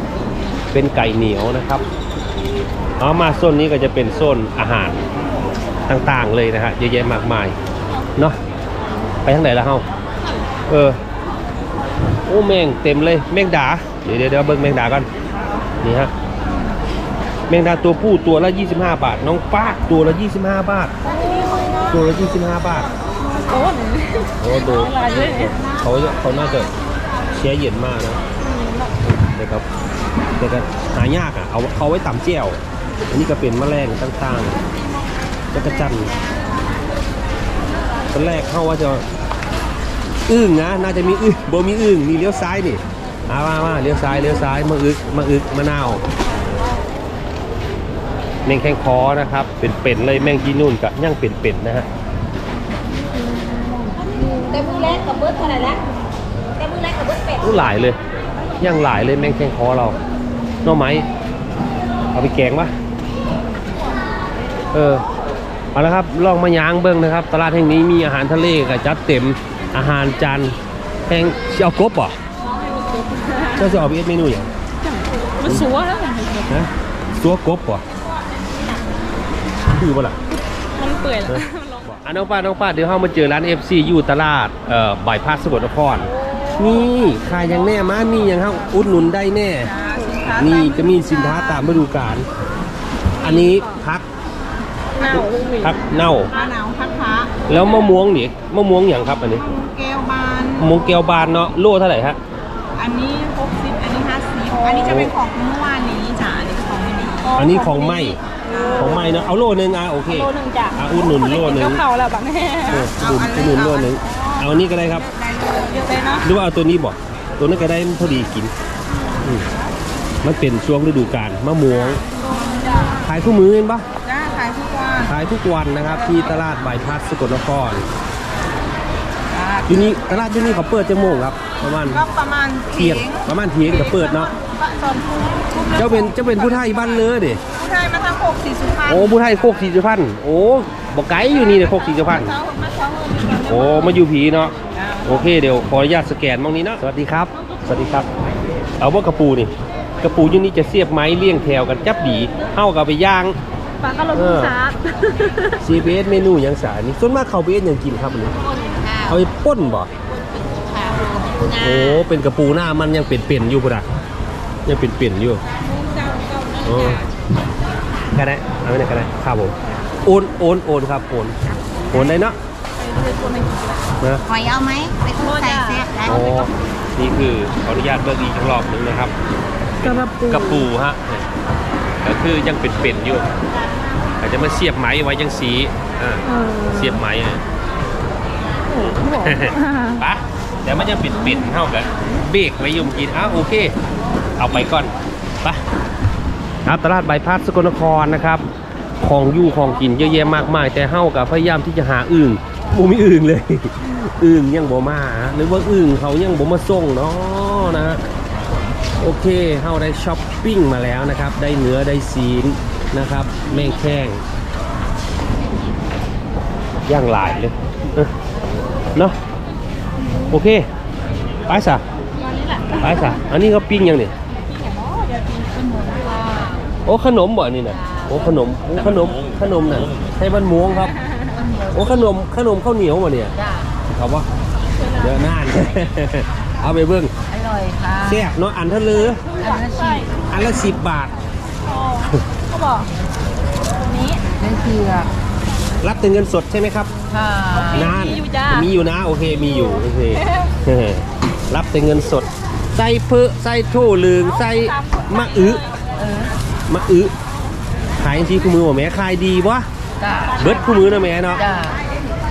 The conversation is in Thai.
เป็นไก่เหนียวนะครับเอามาโซนนี้ก็จะเป็นโซนอาหารต่างๆเลยนะฮะเยอะแยะมากมายเนาะไปทางไหนละเฮาเออโอ้แมงเต็มเลยแมงดาเดี๋ยวเดี๋ยวเดี๋ยวเบิ่งแมงดาก่อนนี่ฮะแมงดาตัวผู้ตัวละ 25 บาท น้องป้าตัวละ 25 บาท ตัวละ 25 บาทโอ้โหโอ้ดูหลายเลยเขาเขาน่าจะแช่เย็นมากนะนะครับ แต่ก็หายากอะเอาเขาไว้ตำเจียวอันนี้ก็เป็นแมลงต่างๆจักรจันทร์ตอนแรกเขาว่าจะอึ้งนะน่าจะมีอึ้งบ่มีอึ้งนี่เลี้ยวซ้ายนี่อามามาเลี้ยวซ้ายเลี้ยวซ้ายมาอึกมาอึกมะนาวแมงแข้งคอนะครับ เป็นเป็ดเลยแมงจีนุ่นกับย่างเป็นเป็ดนะฮะแต่มือแรกกับเบิร์ดเท่าไหร่แล้วแต่มือแรกกับเบิร์ดเป็ดอู้หลายเลยย่างหลายเลยแมงแข้งคอเรา หน่อไม้เอาไปแกงปะเออเอาละครับลองมาย่างเบิ้งนะครับ ตลาดแห่งนี้มีอาหารทะเลกับจัดเต็มอาหารจานแห้งสิเอากบเหรอเจ้าจะเอาไปเอ็ดเมนูอย่างมันสัวแล้วนะซัวกบเหรอคือบ่ล่ะมันเปื่อยแล้วอะน้องป้าน้องป้าเดี๋ยวเรามาเจอร้าน FC อยู่ตลาดเอ่อบายพาสสกลนครนี่ขายอย่างแน่มามีอย่างเฮาอุดหนุนได้แน่ นี่จะมีสินค้าตามฤดูกาลอันนี้พักหนาวพักเน่าปลาหนาวพักพระแล้วมะม่วงนี่มะม่วงอย่างครับอันนี้แก้วบานมะม่วงแก้วบานเนาะโลเท่าไหร่ฮะอันนี้60อันนี้50อันนี้จะเป็นของเมื่อวานนี้จ้ะอันนี้ของไม่ดีอันนี้ของไหมของไหมเนาะเอาโลนึงอะโอเคโลหนึ่งจ้ะอะอุดหนุนโลนึงเจ้าเข่าแล้วบังแน่เอออุดอุดหนุนโลนึงเอาอันนี้ก็ได้ครับได้เลยเยอะเลยเนาะหรือว่าเอาตัวนี้บ่ตัวนั้นก็ได้พอดีกินอืม มันเป็นช่วงฤดูกาลมะม่วง ขายคู่มือเห็นปะจ้าขายทุกวันขายทุกวันนะครับที่ตลาดบายพาสสกลนครจ้าอยู่นี่ตลาดอยู่นี่เขาเปิดจะโมงครับ ประมาณก็ประมาณเที่ยงประมาณเที่ยงก็เปิดเนาะตอนทุ่มทุ่มเจ้าเป็นเจ้าเป็นผู้ไทยบ้านเนื้อดิผู้ชายมาทำหกสี่สุพรรณโอ้ผู้ไทยโคกสีสุพรรณโอ้บอกไกลอยู่นี่เลยโคกสีสุพรรณเช้ามาเช้าเมื่อมีคนโอ้มาอยู่ผีเนาะโอเคเดี๋ยวขออนุญาตสแกนมองนี้เนาะสวัสดีครับ สวัสดีครับ เอาว่ากระปูนี่ กระปูอยู่นี่จะเสียบไม้เลี่ยงแถวกันจับดีเข้ากับไปย่างปลากระโหลกลูกชาร์จซีเบสเมนูหยังสานี่ส่วนมากเขาเบสยังกินครับอันนี้เอาไปป่นบ่โอ้เป็นกระปูหน้ามันยังเป็นๆอยู่ปุ่นอะยังเป็นๆอยู่โอ้ก็ได้เอาไปไหนก็ได้ครับผมโอนโอนโอนครับโอนโอนได้เนาะนะหอยเอาไหมไปคลุกใส่แซ่บได้โอ้นี่คือขออนุญาตเบิกอีกรอบหนึงนะครับ กระปูกระปูฮะก็คือยังเป็นๆอยู่ อาจจะมาเสียบไหมไว้ยังสีอ่าเออเสียบไหมอะโอ้โหบอกปะแต่มันยังปิดปิดๆเท่ากันเบรกไว้อยุ่มกินอ้าวโอเค เอาไปก่อนปะครับตลาดใบายพัดสกลนครนะครับของอยู่ของกินเยอะแยะมากมาย แต่เฮากับพยายามที่จะหาอึ่งบ่มีอึ่งเลยอึ่งยังบ่มาหรือว่าอึ่งเขายังบ่มาส่งเนาะนะฮะ โอเคเฮาได้ช้อปปิ้งมาแล้วนะครับ ได้เนื้อได้ซีนนะครับ แม่งแข้งย่างหลายเลยเออเนาะโอเค ไปสะไปสะอันนี้เขาปิ้งยังเนี่ยโอ้ขนมบ่อันนี่น่ะโอ้ขนมโอ้ขนมขนมน่ะใช่บ้านม่วงครับ โอ้ขนมขนมข้าวเหนียวบ่เนี่ยครับว่าเดี๋ยวนาน เอาไปเบิ้งอร่อยค่ะแซ่บเนาะอันเท่าเลืออันละสิบอันละสิบบาทเขาบอกนี้นั่นคือรับแต่เงินสดใช่ไหมครับค่ะนานมีอยู่จ้ามีอยู่นะโอเคมีอยู่โอเครับแต่เงินสดใส่เพือใส่โถลืงใส่มะอึมะอึขายทีคู่มือบ่แม่ขายดีวะจ้าเบิดคู่มือนะแม่เนาะจ้า